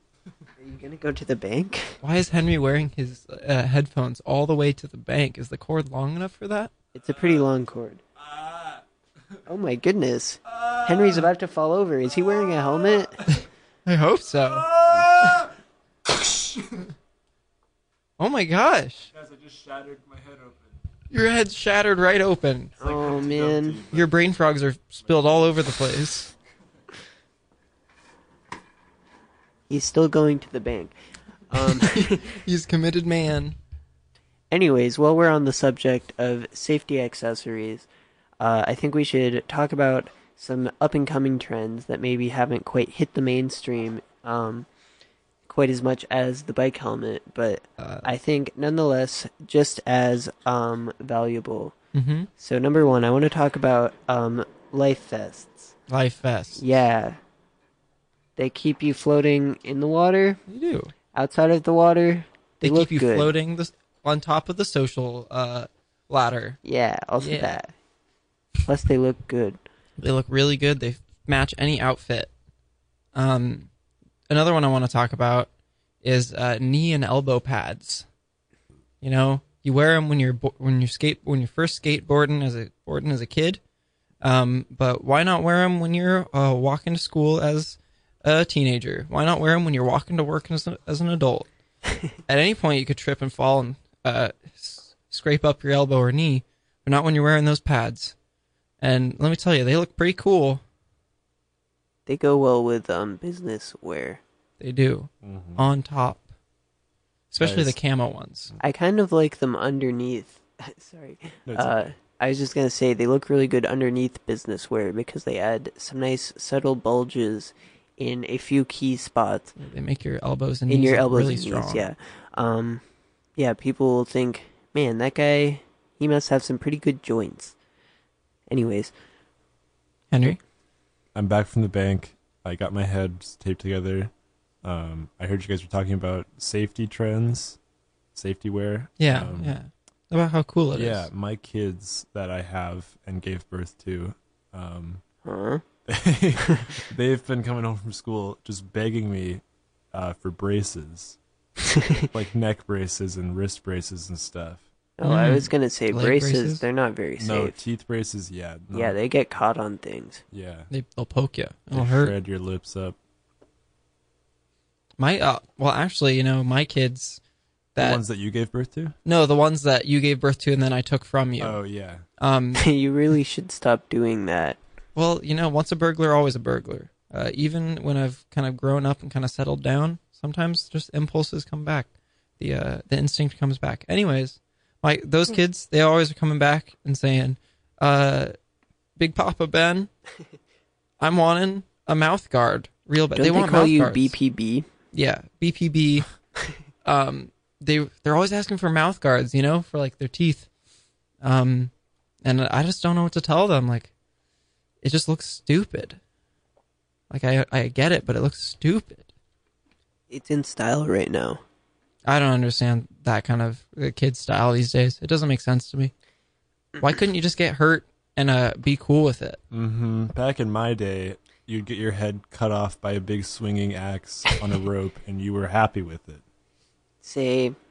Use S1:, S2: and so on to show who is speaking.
S1: Are you gonna go to the bank?
S2: Why is Henry wearing his uh, headphones all the way to the bank? Is the cord long enough for that?
S1: It's a pretty long cord. Oh my goodness! Henry's about to fall over. Is he wearing a helmet?
S2: I hope so. oh my gosh,
S3: Guys, I just shattered my head open.
S2: your head's shattered right open.
S1: Oh man!
S2: Your brain frogs are spilled all over the place.
S1: He's still going to the bank. Um.
S2: He's a committed man.
S1: Anyways, while we're on the subject of safety accessories, uh, I think we should talk about some up and coming trends that maybe haven't quite hit the mainstream um, quite as much as the bike helmet, but
S2: Uh,
S1: I think nonetheless just as um, valuable.
S2: Mm-hmm.
S1: So, number one, I want to talk about um, life vests.
S2: Life vests.
S1: Yeah. They keep you floating in the water,
S2: They do.
S1: outside of the water.
S2: They,
S1: They, look
S2: keep you
S1: good.
S2: floating the, on top of the social uh, ladder.
S1: Yeah, also
S2: Yeah.
S1: that. Plus, they look good.
S2: They look really good. They match any outfit. Um, another one I want to talk about is uh, knee and elbow pads. You know, you wear them when you're bo- when you skate when you're first skateboarding as a boarding as a kid. Um, but why not wear them when you're uh, walking to school as a teenager? Why not wear them when you're walking to work as, a, as an adult? At any point, you could trip and fall and uh, s- scrape up your elbow or knee, but not when you're wearing those pads. And let me tell you, they look pretty cool.
S1: They go well with um business wear.
S2: They do on top, especially
S3: Mm-hmm. Nice.
S2: the camo ones.
S1: I kind of like them underneath. Sorry.
S3: No, it's
S1: Uh, I was just gonna say they look really good underneath business wear because they add some nice subtle bulges in a few key spots
S2: They make your elbows and
S1: in
S2: knees
S1: your
S2: look
S1: elbows
S2: really
S1: and
S2: strong.
S1: knees. Yeah. Um, yeah. People will think, man, that guy, he must have some pretty good joints. Anyways,
S2: Henry,
S3: I'm back from the bank. I got my head taped together. Um, I heard you guys were talking about safety trends, safety wear.
S2: Yeah,
S3: Um,
S2: yeah. About how cool it is.
S3: yeah, my kids that I have and gave birth to, um,
S1: Huh?
S3: they've been coming home from school just begging me uh, for braces, like neck braces and wrist braces and stuff.
S1: Oh, I
S2: Mm.
S1: was gonna say
S2: Leg
S1: braces.
S2: braces?
S1: They're not very
S3: No
S1: safe.
S3: teeth braces, yeah. no.
S1: Yeah, they get caught on things.
S3: yeah.
S2: They, they'll poke you.
S3: They
S2: It'll hurt.
S3: shred your lips up.
S2: My uh, well, actually, you know, my kids. That
S3: the ones that you gave birth to?
S2: no, the ones that you gave birth to and then I took from you.
S3: Oh yeah.
S2: Um,
S1: you really should stop doing that.
S2: well, you know, once a burglar, always a burglar. Uh, even when I've kind of grown up and kind of settled down, sometimes just impulses come back. The uh, the instinct comes back. Anyways, my those
S1: Hmm.
S2: kids, they always are coming back and saying, uh, "Big Papa Ben, I'm wanting a mouth guard, real bad."
S1: Don't they,
S2: want
S1: call
S2: mouth
S1: you
S2: guards.
S1: BPB?
S2: yeah bpb um they they're always asking for mouth guards you know for like their teeth um and i just don't know what to tell them like it just looks stupid like i i get it but it looks stupid
S1: It's in style right now.
S2: i don't understand that kind of uh, kid style these days it doesn't make sense to me why couldn't you just get hurt and uh be cool with it
S3: Mm-hmm. Back in my day, you'd get your head cut off by a big swinging axe on a rope, and you were happy with it.
S1: Say,